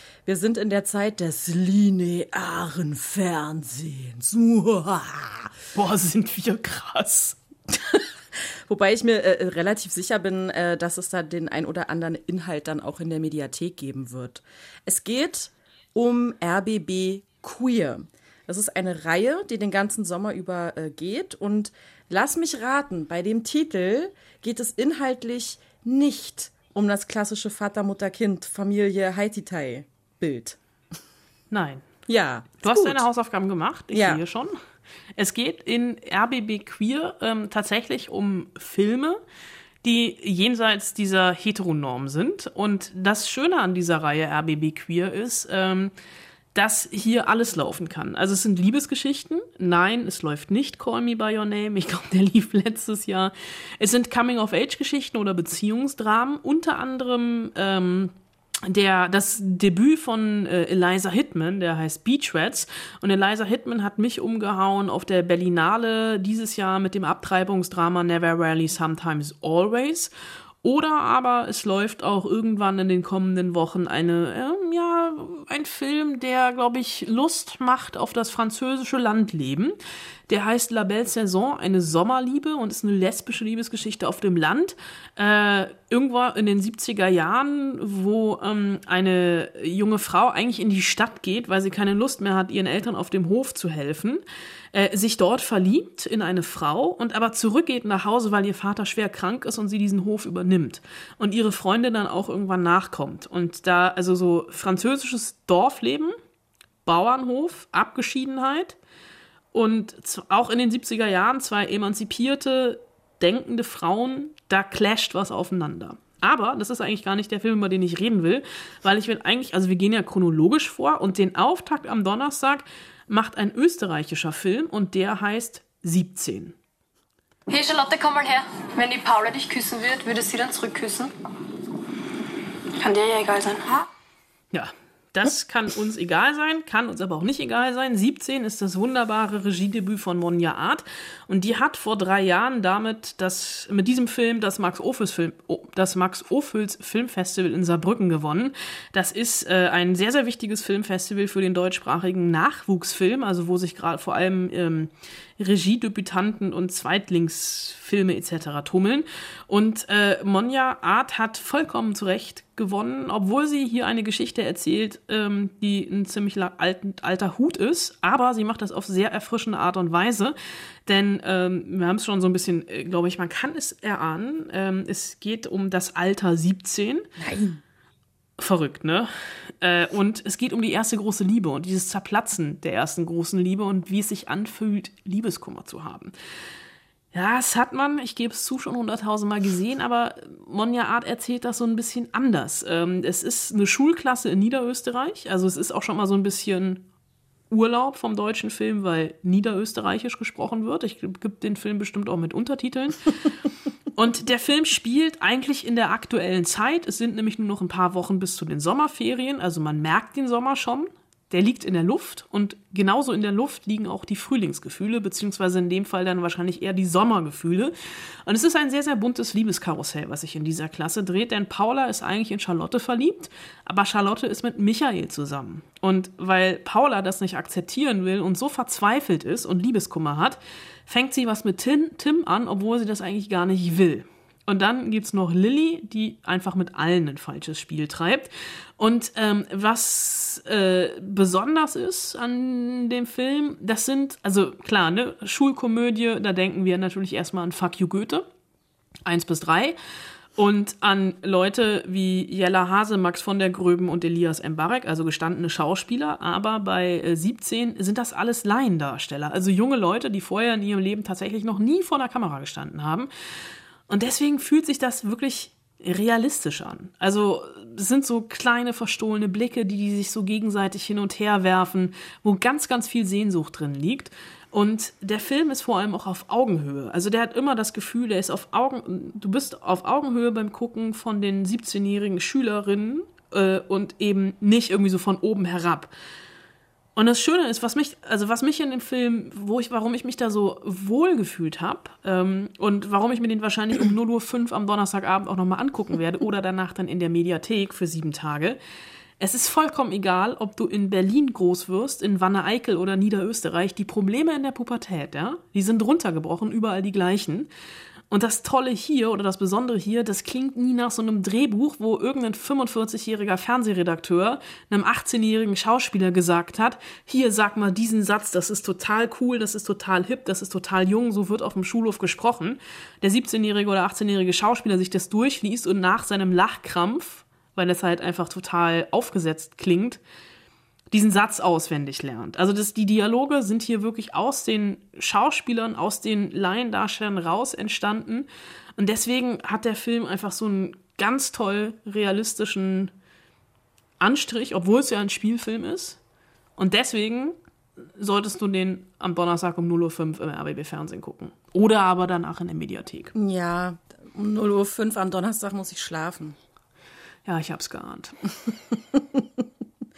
Wir sind in der Zeit des linearen Fernsehens. Boah, sind wir krass. Wobei ich mir äh, relativ sicher bin, äh, dass es da den ein oder anderen Inhalt dann auch in der Mediathek geben wird. Es geht um RBB Queer. Das ist eine Reihe, die den ganzen Sommer über äh, geht. Und lass mich raten, bei dem Titel geht es inhaltlich nicht um das klassische Vater-Mutter-Kind, Familie Haititai-Bild. Nein. Ja. Du hast gut. deine Hausaufgaben gemacht, ich Ja. sehe schon. Es geht in RBB Queer ähm, tatsächlich um Filme, die jenseits dieser Heteronorm sind. Und das Schöne an dieser Reihe RBB Queer ist, ähm, dass hier alles laufen kann. Also es sind Liebesgeschichten. Nein, es läuft nicht Call Me By Your Name. Ich glaube, der lief letztes Jahr. Es sind Coming-of-Age-Geschichten oder Beziehungsdramen. Unter anderem ähm, der, das Debüt von äh, Eliza Hitman, der heißt Beach Rats. Und Eliza Hitman hat mich umgehauen auf der Berlinale dieses Jahr mit dem Abtreibungsdrama Never Rarely Sometimes Always. Oder aber es läuft auch irgendwann in den kommenden Wochen eine, äh, ja, ein Film, der, glaube ich, Lust macht auf das französische Landleben. Der heißt La Belle Saison, eine Sommerliebe und ist eine lesbische Liebesgeschichte auf dem Land. Äh, irgendwo in den 70er Jahren, wo ähm, eine junge Frau eigentlich in die Stadt geht, weil sie keine Lust mehr hat, ihren Eltern auf dem Hof zu helfen, äh, sich dort verliebt in eine Frau und aber zurückgeht nach Hause, weil ihr Vater schwer krank ist und sie diesen Hof übernimmt. Und ihre Freundin dann auch irgendwann nachkommt. Und da, also so französisches Dorfleben, Bauernhof, Abgeschiedenheit und auch in den 70er Jahren zwei emanzipierte, denkende Frauen, da clasht was aufeinander. Aber das ist eigentlich gar nicht der Film, über den ich reden will, weil ich will eigentlich, also wir gehen ja chronologisch vor und den Auftakt am Donnerstag macht ein österreichischer Film und der heißt 17. Hey Charlotte, komm mal her. Wenn die Paula dich küssen wird, würde sie dann zurückküssen? Kann dir ja egal sein. Ha? Ja, das kann uns egal sein, kann uns aber auch nicht egal sein. 17 ist das wunderbare Regiedebüt von Monja Art und die hat vor drei Jahren damit das, mit diesem Film das Max Ophüls Film, das Max Ophüls Filmfestival in Saarbrücken gewonnen. Das ist äh, ein sehr, sehr wichtiges Filmfestival für den deutschsprachigen Nachwuchsfilm, also wo sich gerade vor allem ähm, Regiedebütanten und Zweitlingsfilme etc. tummeln. Und äh, Monja Art hat vollkommen zu Recht gewonnen, obwohl sie hier eine Geschichte erzählt, ähm, die ein ziemlich alt, alter Hut ist. Aber sie macht das auf sehr erfrischende Art und Weise. Denn ähm, wir haben es schon so ein bisschen, äh, glaube ich, man kann es erahnen. Ähm, es geht um das Alter 17. Nein. Verrückt, ne? Äh, und es geht um die erste große Liebe und dieses Zerplatzen der ersten großen Liebe und wie es sich anfühlt, Liebeskummer zu haben. Ja, das hat man, ich gebe es zu, schon hunderttausendmal gesehen, aber Monja Art erzählt das so ein bisschen anders. Ähm, es ist eine Schulklasse in Niederösterreich, also es ist auch schon mal so ein bisschen Urlaub vom deutschen Film, weil niederösterreichisch gesprochen wird. Ich gebe den Film bestimmt auch mit Untertiteln. Und der Film spielt eigentlich in der aktuellen Zeit. Es sind nämlich nur noch ein paar Wochen bis zu den Sommerferien. Also man merkt den Sommer schon. Der liegt in der Luft und genauso in der Luft liegen auch die Frühlingsgefühle, beziehungsweise in dem Fall dann wahrscheinlich eher die Sommergefühle. Und es ist ein sehr, sehr buntes Liebeskarussell, was sich in dieser Klasse dreht, denn Paula ist eigentlich in Charlotte verliebt, aber Charlotte ist mit Michael zusammen. Und weil Paula das nicht akzeptieren will und so verzweifelt ist und Liebeskummer hat, fängt sie was mit Tim, an, obwohl sie das eigentlich gar nicht will. Und dann gibt es noch Lilly, die einfach mit allen ein falsches Spiel treibt. Und ähm, was äh, besonders ist an dem Film, das sind, also klar, ne, Schulkomödie, da denken wir natürlich erstmal an Fuck You Goethe. Eins bis drei. Und an Leute wie Jella Hase, Max von der Gröben und Elias Mbarek, also gestandene Schauspieler. Aber bei 17 äh, sind das alles Laiendarsteller. Also junge Leute, die vorher in ihrem Leben tatsächlich noch nie vor der Kamera gestanden haben. Und deswegen fühlt sich das wirklich realistisch an. Also es sind so kleine verstohlene Blicke, die, sich so gegenseitig hin und her werfen, wo ganz, ganz viel Sehnsucht drin liegt. Und der Film ist vor allem auch auf Augenhöhe. Also der hat immer das Gefühl, der ist auf Augen, du bist auf Augenhöhe beim Gucken von den 17-jährigen Schülerinnen äh, und eben nicht irgendwie so von oben herab. Und das Schöne ist, was mich, also was mich in dem Film, wo ich, warum ich mich da so wohl gefühlt habe ähm, und warum ich mir den wahrscheinlich um 0.05 Uhr am Donnerstagabend auch nochmal angucken werde oder danach dann in der Mediathek für sieben Tage, es ist vollkommen egal, ob du in Berlin groß wirst, in Wanne-Eickel oder Niederösterreich. Die Probleme in der Pubertät, ja, die sind runtergebrochen, überall die gleichen. Und das Tolle hier oder das Besondere hier, das klingt nie nach so einem Drehbuch, wo irgendein 45-jähriger Fernsehredakteur einem 18-jährigen Schauspieler gesagt hat, hier sag mal diesen Satz, das ist total cool, das ist total hip, das ist total jung, so wird auf dem Schulhof gesprochen. Der 17-jährige oder 18-jährige Schauspieler sich das durchliest und nach seinem Lachkrampf weil es halt einfach total aufgesetzt klingt, diesen Satz auswendig lernt. Also das, die Dialoge sind hier wirklich aus den Schauspielern, aus den Laiendarstellern raus entstanden. Und deswegen hat der Film einfach so einen ganz toll realistischen Anstrich, obwohl es ja ein Spielfilm ist. Und deswegen solltest du den am Donnerstag um 0.05 Uhr im RBB Fernsehen gucken. Oder aber danach in der Mediathek. Ja, um 0.05 Uhr am Donnerstag muss ich schlafen. Ja, ich hab's geahnt.